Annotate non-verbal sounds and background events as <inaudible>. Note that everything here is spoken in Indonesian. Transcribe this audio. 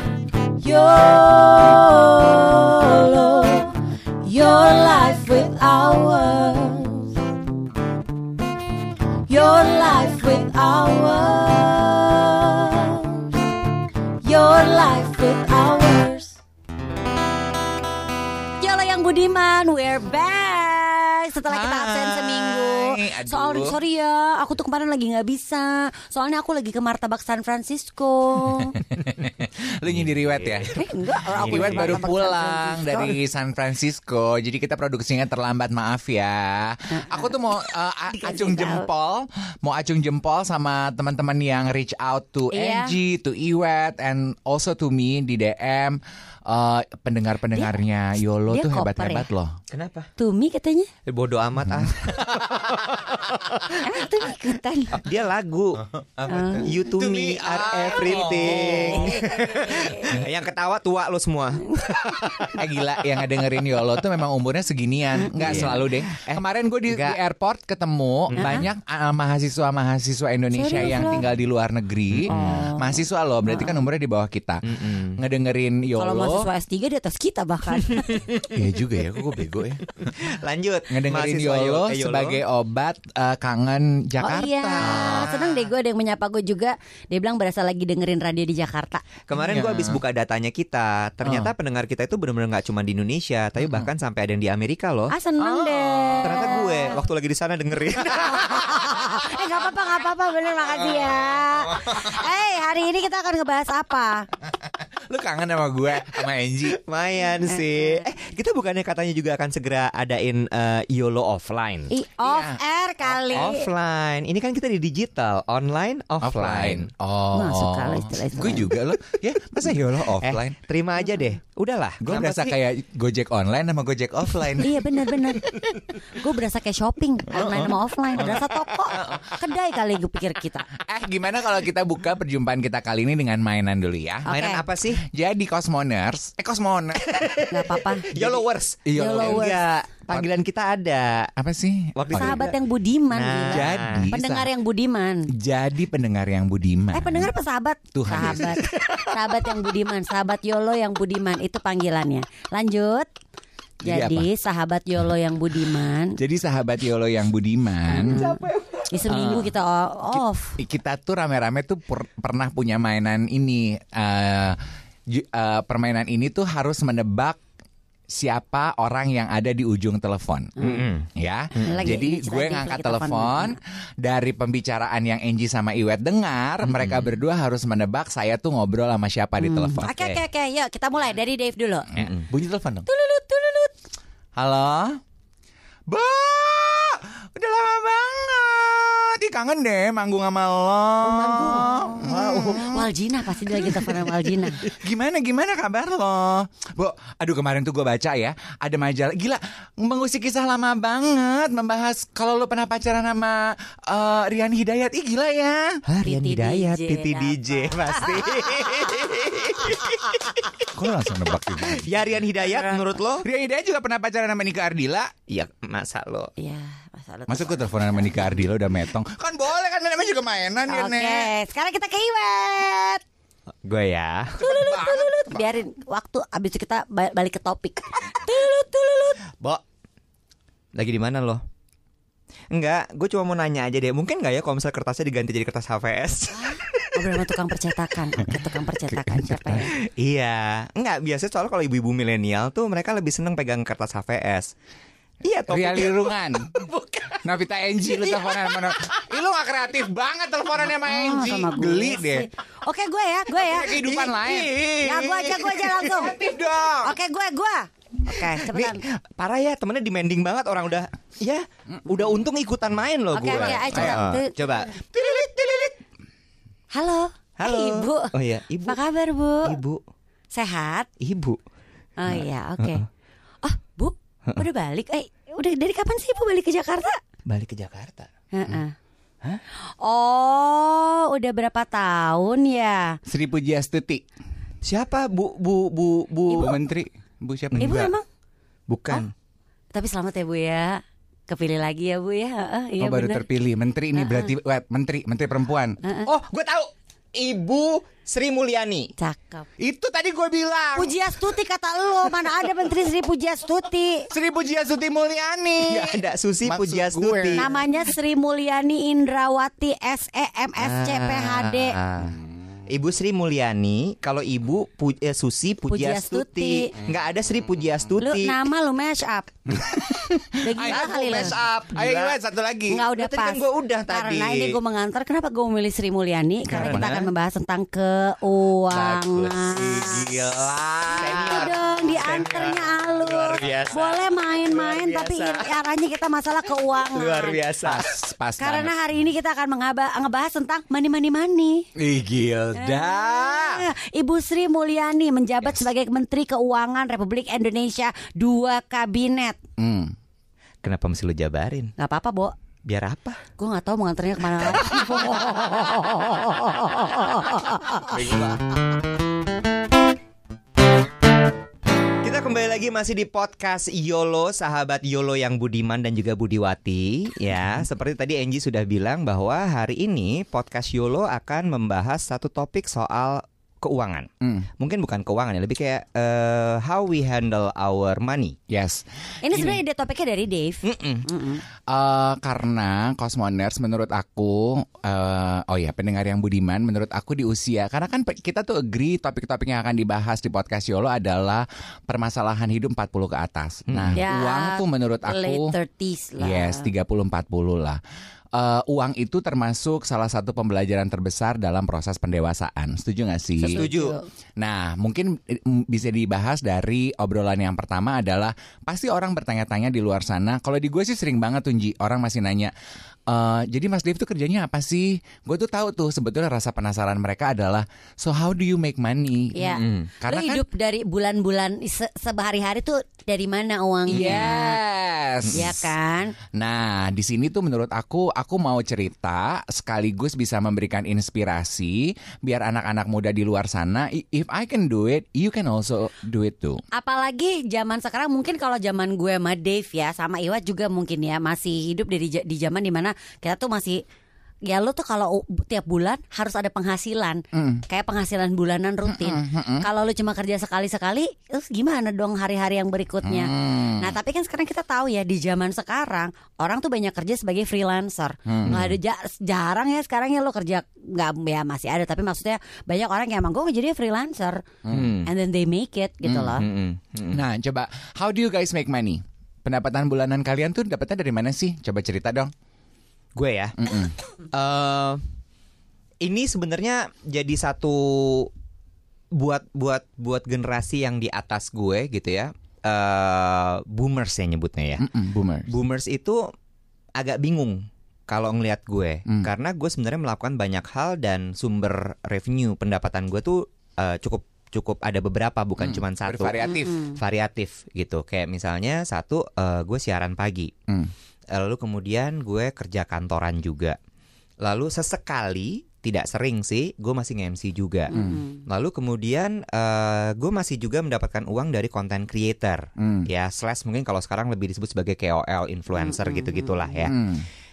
Soalnya aku lagi ke Martabak San Francisco <laughs> Lu nyindir Iwet ya? Eh enggak aku Iwet di baru San pulang dari San Francisco, jadi kita produksinya terlambat maaf ya. Aku tuh mau uh, Dikasih acung jempol, mau acung jempol sama teman-teman yang reach out to Iya. Angie, to Iwet, and also to me di DM. Uh, pendengar-pendengarnya Yolo dia tuh hebat-hebat ya? loh. Kenapa? Tumi katanya Eh, Bodoh amat ah. Emang Tumi ikutan Dia lagu. You to, To me me are everything. <laughs> Yang ketawa tua lo semua. <laughs> Eh gila yang ngedengerin Yolo tuh memang umurnya seginian Nggak Iya. selalu deh Kemarin gue di, di Enggak. airport ketemu Banyak uh, mahasiswa-mahasiswa Indonesia Serius yang lo? tinggal di luar negeri Mahasiswa loh berarti kan umurnya di bawah kita Ngedengerin Kalau Yolo mahasiswa S3 di atas kita bahkan. <laughs> Iya juga ya kok gue bego ya? Lanjut. Ngedengerin Yolo eh, sebagai obat uh, kangen Jakarta. Oh iya Seneng deh gue ada yang menyapa gue juga. Dia bilang berasa lagi dengerin radio di Jakarta. Kemarin Iya. gue habis buka datanya kita. Ternyata pendengar kita itu benar-benar nggak cuma di Indonesia, tapi bahkan sampai ada yang di Amerika loh. Ah seneng deh. Ternyata gue waktu lagi di sana dengerin. <laughs> Eh gak apa-apa gak apa-apa. Bener makasih ya. <laughs> Eh hari ini kita akan ngebahas apa? Lu kangen sama gue Sama Angie Lumayan sih. Eh, kita bukannya katanya juga akan segera adain eh, YOLO offline. I off air kali Offline. Ini kan kita di digital, online, offline. Offline Oh Masuk kalau istilah-istilah. Gue juga loh Ya masa Yolo Eh, offline terima aja deh. Udahlah. Gue berasa sih? kayak Gojek online sama Gojek offline. Iya bener-bener Gue berasa kayak shopping Online sama offline Berasa toko Kedai kali gue pikir kita eh gimana kalau kita buka perjumpaan kita kali ini dengan mainan dulu ya? mainan Oke. apa sih? Jadi Cosmoners, eh Cosmoners, Gak apa-apa YOLOWers. YOLOWers. Enggak, panggilan kita ada. apa sih? Waktu Sahabat yang budiman Nah, gila. Jadi Pendengar yang budiman. Jadi pendengar yang budiman. Eh pendengar apa? Sahabat? Tuhan. Sahabat. Sahabat yang budiman. Sahabat Yolo yang budiman. Itu panggilannya. Lanjut. Jadi Jadi sahabat Yolo yang budiman. Jadi sahabat Yolo yang budiman, Di seminggu kita o- off. kita tuh rame-rame tuh per- pernah punya mainan ini. ju- eh, permainan ini tuh harus menebak siapa orang yang ada di ujung telepon. Ya, Lagi- jadi gue lagi- ngangkat telepon dari pembicaraan yang Angie sama Iwet dengar, mereka berdua harus menebak saya tuh ngobrol sama siapa di telepon. Oke oke oke. Yuk kita mulai dari Dave dulu. Ya, Bunyi telepon dong. Tululut tululut. Halo, Bu, udah lama banget. Ih, kangen deh manggung sama lo. Waljina pasti dia lagi telepon sama Waljina <laughs> Gimana gimana kabar lo? Bu, aduh kemarin tuh gue baca ya, ada majalah gila mengusik kisah lama banget membahas kalau lo pernah pacaran sama eh, Rian Hidayat. Ih gila ya. Hah, Rian Hidayat, DJ Titi DJ <laughs> pasti. Kok lo langsung nebak gitu? ya Rian Hidayat menurut lo? Rian Hidayat juga pernah pacaran sama Nika Ardila. Iya, masa lo? Iya masalah Masa gue teleponan sama Nika Ardila udah metong? Kan boleh kan namanya juga mainan ya, Oke Nek. sekarang kita ke Iwet Gue ya. Tululut tululut Biarin waktu abis itu kita ba- balik ke topik Tululut tululut Bo, lagi di mana lo? Enggak, gue cuma mau nanya aja deh. Mungkin nggak ya kalau misalnya kertasnya diganti jadi kertas HVS? Ngobrol sama tukang percetakan Oke tukang percetakan siapa ya iya, enggak biasanya soalnya kalau ibu-ibu milenial tuh mereka lebih seneng pegang kertas HVS. Iya, Ria topiknya. Lirungan <laughs> Navita Enji lu teleponan sama Ih lu gak kreatif banget teleponan sama Oh, Enji sama gue Geli deh. Oke gue ya gue ya. Kehidupan lain. Ya gue aja gue aja langsung. Kreatif dong. Oke gue gue Oke cepetan. parah ya temennya demanding banget orang udah ya udah untung ikutan main loh gue. oke ayo coba. Ayo, coba. Halo. Halo. Eh, Ibu. Oh iya, ibu. Apa kabar bu? Ibu, Sehat? Ibu. Oh iya oke. Oh bu Udah balik Eh udah dari kapan sih bu balik ke Jakarta Balik ke Jakarta. Heeh. Oh udah berapa tahun ya Sri Pujiastuti Siapa Bu Bu Bu Bu? Bu Menteri Bu siapa? Ibu Enggak. emang Bukan. Tapi selamat ya bu ya Kepilih lagi ya bu ya Heeh, Iya Oh baru bener. terpilih Menteri ini berarti wait, Menteri Menteri perempuan Oh, gue tahu. Ibu Sri Mulyani. Cakep. Itu tadi gue bilang. Pujiastuti kata lo mana ada Menteri Sri Pujiastuti. Sri Pujiastuti Mulyani. Enggak <laughs> ada Susi Maksud Pujiastuti. gue. Namanya Sri Mulyani Indrawati S E M S C P H D. Ah. Ibu Sri Mulyani, kalau Ibu Pu- eh, Susi Pujiastuti. Pujiastuti. Nggak ada Sri Lu Pujiastuti. nama lu mash up. <laughs> Udah gila Aku kali lu. mess up. Ayo Gila. Iwan satu lagi. Enggak udah Tadi kan pas. gua udah tadi. Karena ini gue mengantar. Kenapa gue memilih Sri Mulyani? Karena, kita Karena- akan membahas tentang Bagus. keuangan. Gila. Biasa. Boleh main-main tapi arahnya kita masalah keuangan. Luar biasa. Pas, pas Karena banget. hari ini kita akan ngebahas tentang money money money. Ih Gilda. Eh, Ibu Sri Mulyani menjabat sebagai Menteri Keuangan Republik Indonesia dua kabinet. Hmm. Kenapa mesti lu jabarin? Gak apa-apa, Bo. Biar apa? Gue gak tahu mau nganternya ke mana lagi. <laughs> kembali lagi masih di podcast YOLO, sahabat YOLO yang budiman dan juga budiwati ya. Seperti tadi Angie sudah bilang bahwa hari ini podcast YOLO akan membahas satu topik soal keuangan. Hmm. Mungkin bukan keuangan ya, lebih kayak eh, how we handle our money. Yes. Ini sebenarnya ide topiknya dari Dave. Mm-mm. Mm-mm. Eh, karena Cosmoners menurut aku eh, oh ya pendengar yang budiman menurut aku di usia karena kan kita tuh agree topik-topik yang akan dibahas di podcast Yolo adalah permasalahan hidup 40 ke atas. Nah, Ya, uang tuh menurut aku Late 30s lah. Yes, 30 40 lah. Eh, uang itu termasuk salah satu pembelajaran terbesar dalam proses pendewasaan. Setuju gak sih? Setuju. Nah, mungkin eh, m- bisa dibahas dari obrolan yang pertama adalah pasti orang bertanya-tanya di luar sana. Kalau di gue sih sering banget Tunji, orang masih nanya. "Eh, jadi Mas Dev tuh kerjanya apa sih? Gue tuh tahu tuh sebetulnya rasa penasaran mereka adalah so how do you make money? Iya. Mm. Karena Lu kan hidup dari bulan-bulan se- sebehari-hari tuh dari mana uangnya? Yes. Iya kan? Nah, di sini tuh menurut aku, aku mau cerita sekaligus bisa memberikan inspirasi biar anak-anak muda di luar sana, i- if I can do it, you can also do it too. Apalagi zaman sekarang mungkin kalau zaman gue sama Dave ya sama Iwa juga mungkin ya masih hidup dari di zaman di mana kita tuh masih ya lo tuh kalau tiap bulan harus ada penghasilan kayak penghasilan bulanan rutin. Kalau lo cuma kerja sekali-sekali, terus gimana dong hari-hari yang berikutnya? Hmm. Nah tapi kan sekarang kita tahu ya di zaman sekarang orang tuh banyak kerja sebagai freelancer. Nggak ada ja- jarang ya sekarang ya lo kerja nggak ya masih ada tapi maksudnya banyak orang yang emang gue jadi freelancer and then they make it gitu loh. Mm-mm. Mm-mm. Nah, coba how do you guys make money? Pendapatan bulanan kalian tuh dapetnya dari mana sih? Coba cerita dong. Gue ya. Eh, ini sebenarnya jadi satu buat buat buat generasi yang di atas gue gitu ya. Eh boomers ya nyebutnya ya. Mm-mm, boomers. Boomers itu agak bingung kalau ngelihat gue Hmm. karena gue sebenarnya melakukan banyak hal dan sumber revenue pendapatan gue tuh eh, cukup cukup ada beberapa bukan cuma satu Bervariatif. variatif gitu kayak misalnya satu eh, gue siaran pagi Hmm. Lalu kemudian gue kerja kantoran juga. Lalu sesekali tidak sering sih gue masih nge-MC juga. Lalu kemudian eh, gue masih juga mendapatkan uang dari content creator. Hmm. ya slash mungkin kalau sekarang lebih disebut sebagai KOL influencer gitu gitulah ya. Hmm.